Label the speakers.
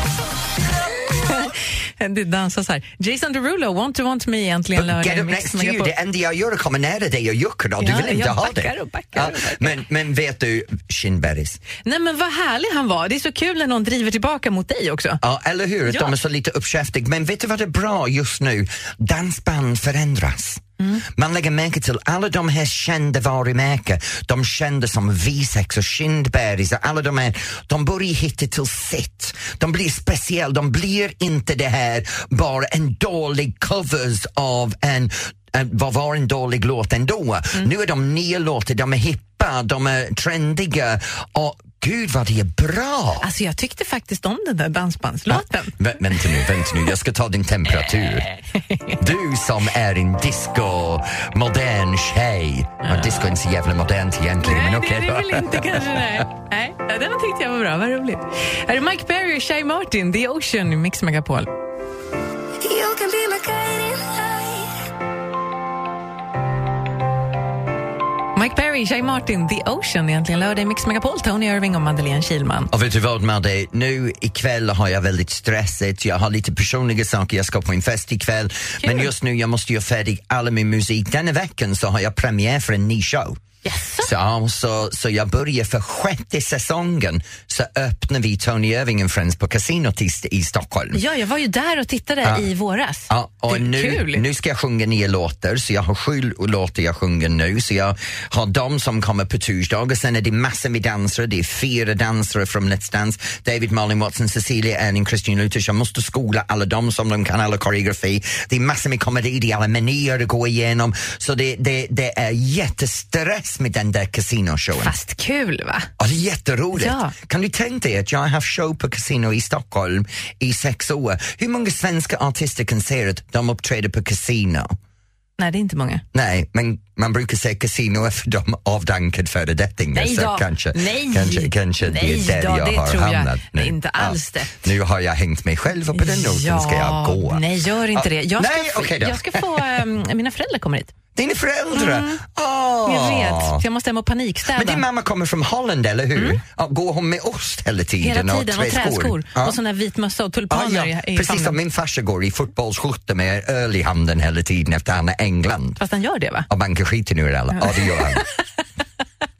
Speaker 1: Det dansas här. Jason Derulo, Want to want me, äntligen lördag
Speaker 2: Get
Speaker 1: i
Speaker 2: up
Speaker 1: Mix
Speaker 2: next to you,
Speaker 1: Megapol.
Speaker 2: det enda jag gör är att komma nära dig och jucka och du
Speaker 1: Ja,
Speaker 2: vill inte
Speaker 1: jag
Speaker 2: ha
Speaker 1: backar
Speaker 2: det.
Speaker 1: och
Speaker 2: Ja, men, men vet du, Kindbergs,
Speaker 1: Nej men vad härlig han var. Det är så kul när någon driver tillbaka mot dig också.
Speaker 2: ja, eller hur? Att
Speaker 1: Ja.
Speaker 2: De är så lite uppkäftiga. Men vet du vad det är bra just nu? Dansband förändras. Man lägger märke till alla de här kända varumärken, de kända som Visex och Kindbergs och alla de här, de börjar hitta till sitt. De blir speciella, de blir inte det här bara en dålig covers av en, en vad var en dålig låt ändå. Nu är de nya låtar, de är hippa, de är trendiga och gud vad det är bra!
Speaker 1: Alltså jag tyckte faktiskt om den där dansbandslåten.
Speaker 2: Vä- vänta nu, vänta nu, jag ska ta din temperatur. Du som är en disco, modern tjej. Ja, disco är inte så jävla modernt egentligen, men okej.
Speaker 1: Nej, det är det väl inte kanske. Nej. nej. Ja, Den tyckte jag var bra, vad roligt. Här är Mike Perry och Shai Martin, The Ocean i Mix Megapol.
Speaker 3: You can be my guiding light.
Speaker 1: Mike Perry, Shai Martin, The Ocean, egentligen lördag i Mix Megapol. Tony Irving och Madeleine Kilman.
Speaker 2: Och vet du vad Madde, nu ikväll har jag väldigt stressigt, jag har lite personliga saker, jag ska på en fest ikväll. Men just nu jag måste göra färdig all min musik. Denna veckan så har jag premiär för en ny show. Så, så, så jag börjar för sjätte säsongen så öppnar vi Tony Irving and Friends på kasinot i, i Stockholm.
Speaker 1: Ja, jag var ju där och tittade
Speaker 2: Ja.
Speaker 1: i våras.
Speaker 2: Ja, och
Speaker 1: Det är
Speaker 2: nu,
Speaker 1: kul.
Speaker 2: nu ska jag sjunga nio låtar, så jag har sju låtar jag sjunger nu. Så jag har dem som kommer på torsdag och sen är det massor med dansare. Det är fyra dansare från Let's Dance. David, Malin Watson, Cecilia Erling, Kristin Luthers. Jag måste skola alla dem som de kan alla koreografi. Det är massor med komedi, det är alla menyer att gå igenom. Så det, det, det är jättestress med den där kasinoshowen.
Speaker 1: Fast kul va?
Speaker 2: Ja, det är jätteroligt.
Speaker 1: Ja.
Speaker 2: Kan du tänka dig att jag har haft show på kasino i Stockholm i sex år? Hur många svenska artister kan säga att de uppträder på kasino?
Speaker 1: Nej, det är inte många.
Speaker 2: Nej, men man brukar säga kasino är för de avdankade föredettingar.
Speaker 1: Nej
Speaker 2: så
Speaker 1: då.
Speaker 2: kanske,
Speaker 1: Nej.
Speaker 2: kanske, kanske
Speaker 1: Nej
Speaker 2: det är där
Speaker 1: då,
Speaker 2: jag
Speaker 1: det
Speaker 2: har
Speaker 1: tror jag.
Speaker 2: hamnat nu.
Speaker 1: Inte alls det.
Speaker 2: Nu har jag hängt mig själv och på den noten ska jag gå.
Speaker 1: Nej, gör inte
Speaker 2: Ja,
Speaker 1: det. Jag ska,
Speaker 2: nej,
Speaker 1: få-
Speaker 2: okej då.
Speaker 1: jag ska få... ehm, mina föräldrar kommer hit.
Speaker 2: Dina föräldrar? Åh.
Speaker 1: Mm. Jag vet, för jag måste hem och
Speaker 2: Men
Speaker 1: panikstäda.
Speaker 2: din mamma kommer från Holland, eller hur? Ja, går hon med ost hela tiden?
Speaker 1: Hela tiden, och träskor.
Speaker 2: Ja.
Speaker 1: Och sån där vit mössa och
Speaker 2: Ah, Ja,
Speaker 1: tulpaner
Speaker 2: ja,
Speaker 1: i, i
Speaker 2: precis som
Speaker 1: famnen.
Speaker 2: min farsa går i fotbollsskjorta med öl i handen hela tiden efter han är England.
Speaker 1: Fast han gör det va?
Speaker 2: Och bankar skiten ur alla. Ja, det gör han.